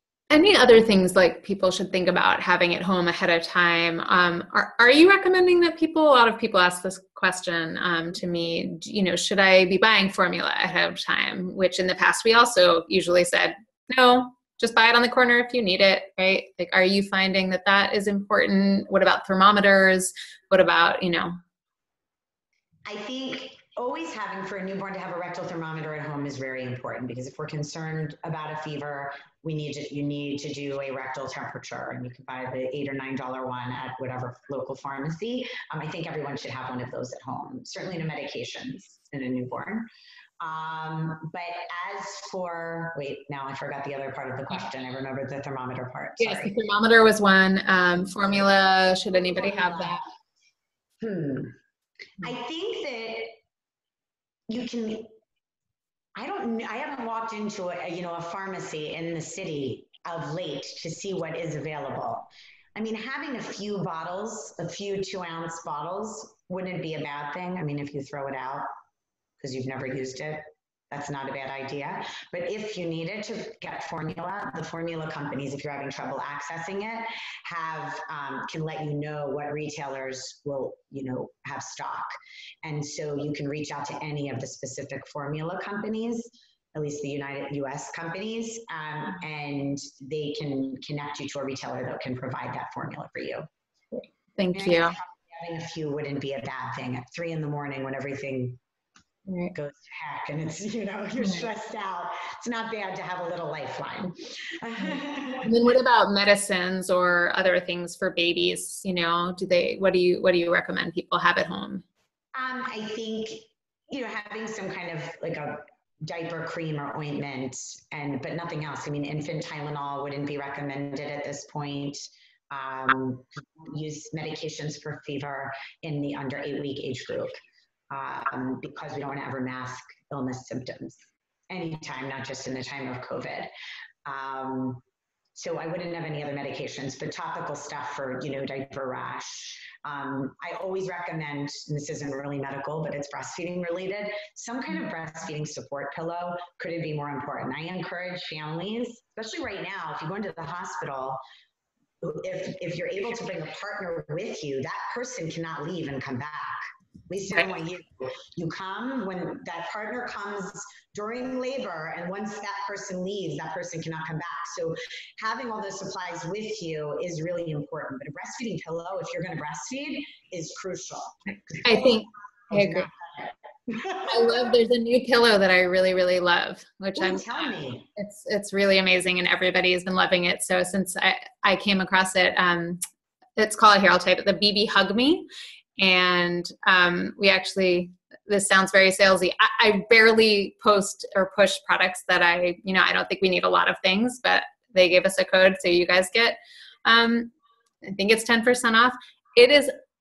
Any other things like people should think about having at home ahead of time? Um, are, are you recommending that people, a lot of people ask this question um, to me, you know, should I be buying formula ahead of time? Which in the past we also usually said, no, just buy it on the corner if you need it, right? Like, are you finding that that is important? What about thermometers? What about, you know? I think always having for a newborn to have a rectal thermometer at home is very important because if we're concerned about a fever, we need to you need to do a rectal temperature and you can buy the eight or nine dollar one at whatever local pharmacy. Um, I think everyone should have one of those at home, certainly to medications in a newborn. Um, but as for, wait, now I forgot the other part of the question. I remember the thermometer part. Sorry. Yes, the thermometer was one. Um, formula, should anybody have that? Hmm. I think that you can, I don't, I haven't walked into a, you know, a pharmacy in the city of late to see what is available. I mean, having a few bottles, a few two ounce bottles wouldn't be a bad thing. I mean, if you throw it out, because you've never used it, that's not a bad idea. But if you needed to get formula, the formula companies, if you're having trouble accessing it, have um, can let you know what retailers will, you know, have stock, and so you can reach out to any of the specific formula companies. At least the United U.S. companies, um, and they can connect you to a retailer that can provide that formula for you. Thank and you. Having a few wouldn't be a bad thing at three in the morning when everything right. goes to heck and it's you know you're stressed out. It's not bad to have a little lifeline. And then what about medicines or other things for babies you know? Do they what do you what do you recommend people have at home? Um, i think you know having some kind of like a diaper cream or ointment and but nothing else. I mean infant tylenol wouldn't be recommended at this point. Um, use medications for fever in the under eight week age group um, because we don't want to ever mask illness symptoms anytime, not just in the time of COVID. Um, so I wouldn't have any other medications, but topical stuff for, you know, diaper rash. Um, I always recommend, and this isn't really medical, but it's breastfeeding related, some kind of breastfeeding support pillow couldn't be more important. I encourage families, especially right now, if you go into the hospital, if, if you're able to bring a partner with you, that person cannot leave and come back least in NYU. You come when that partner comes during labor, and once that person leaves, that person cannot come back. So having all those supplies with you is really important. But a breastfeeding pillow, if you're going to breastfeed, is crucial. I think I agree. I love. There's a new pillow that I really, really love, which Ooh, I'm. Tell me. It's it's really amazing, and everybody has been loving it. So since I I came across it, um, it's called here. I'll type it the BB Hug Me, and um, we actually this sounds very salesy. I, I, barely post or push products that i you know i don't think we need a lot of things but they gave us a code so you guys get um, i think it's 10% off. It is